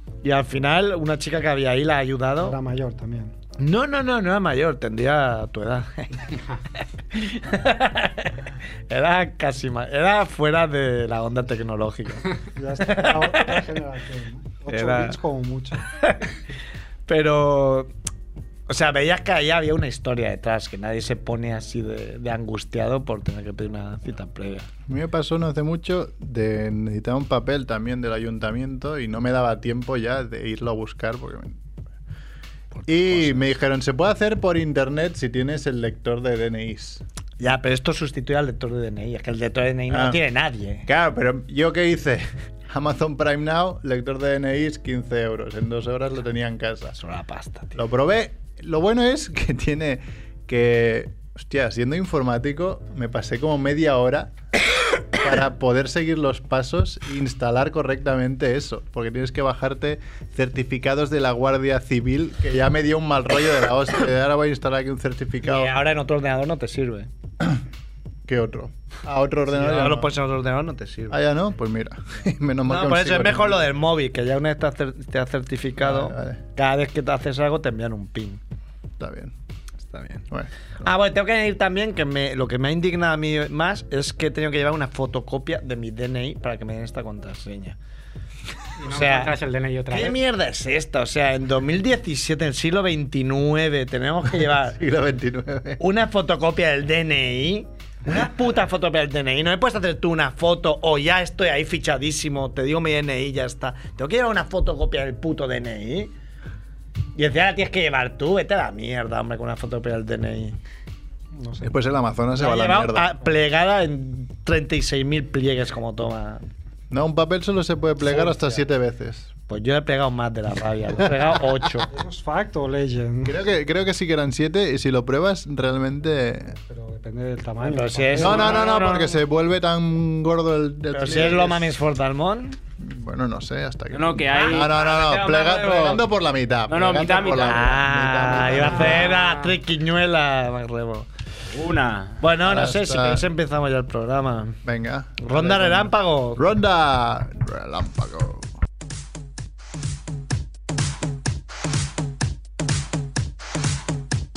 Y al final, una chica que había ahí la ha Era ayudado. mayor también. No, no, no, no era mayor, tendría tu edad. era casi ma- Era fuera de la onda tecnológica. Ya está la otra generación. 8 Era- bits como mucho. Pero. O sea, veías que ahí había una historia detrás, que nadie se pone así de, de angustiado por tener que pedir una cita previa. A mí me pasó no hace mucho de necesitar un papel también del ayuntamiento y no me daba tiempo ya de irlo a buscar porque me- Y me dijeron, se puede hacer por internet si tienes el lector de DNIs. Ya, pero esto sustituye al lector de DNI. Es que el lector de DNI no Ah. lo tiene nadie. Claro, pero ¿yo qué hice? Amazon Prime Now, lector de DNIs, 15 euros. En dos horas lo tenía en casa. Solo la pasta, tío. Lo probé. Lo bueno es que tiene que... Hostia, siendo informático, me pasé como media hora para poder seguir los pasos e instalar correctamente eso. Porque tienes que bajarte certificados de la Guardia Civil, que ya me dio un mal rollo de la hostia. de Ahora voy a instalar aquí un certificado. Y ahora en otro ordenador no te sirve. ¿Qué otro? A otro ordenador. ya ahora no. lo pones en otro ordenador no te sirve. Ah, ya no, pues mira. Menos mal no, que por aún eso es sigo mejor en- lo del móvil, que ya una vez te has, cer- te has certificado, Vale, vale. cada vez que te haces algo te envían un pin. Está bien. Está bien. Bueno. Ah, bueno, tengo que añadir también que me- lo que me ha indignado a mí más es que he tenido que llevar una fotocopia de mi DNI para que me den esta contraseña. Y no O sea, encuentras el DNI otra ¿Qué vez. mierda es esta? O sea, en 2017, en el siglo XXIX, tenemos que llevar Siglo XXIX. una fotocopia del DNI. Una puta fotocopia del DNI. No me puedes hacer tú una foto o ya estoy ahí fichadísimo, te digo mi DNI y ya está. Tengo que llevar una fotocopia del puto DNI. Y encima la tienes que llevar tú, vete a la mierda, hombre, con una fotocopia del DNI. No sé. Después el Amazonas se La he va a la llevado mierda. a- plegada en 36.000 pliegues como toma. No, un papel solo se puede plegar hasta siete veces. Pues yo le he plegado más de la rabia, le he plegado 8. ¿Eso es fact o legend? Creo que, creo que sí que eran siete y si lo pruebas realmente... Pero depende del tamaño. Pero si es- No, no, no, no, no, porque no. se vuelve tan gordo el... el Pero chile si es que lo es- mames Fortalmón, Bueno, no sé, hasta que... No, no, que hay- No, no, no, no, Ah, plega- no, no, no. plegando por la mitad. No, no, plegando mitad, por la mitad. Ah, mitad, iba mitad, a hacer a tres quiñuelas, me rebo. Una. Bueno, no Ahora sé, si está. queréis empezamos ya el programa. mitad. Venga. Ronda relámpago. Ronda relámpago.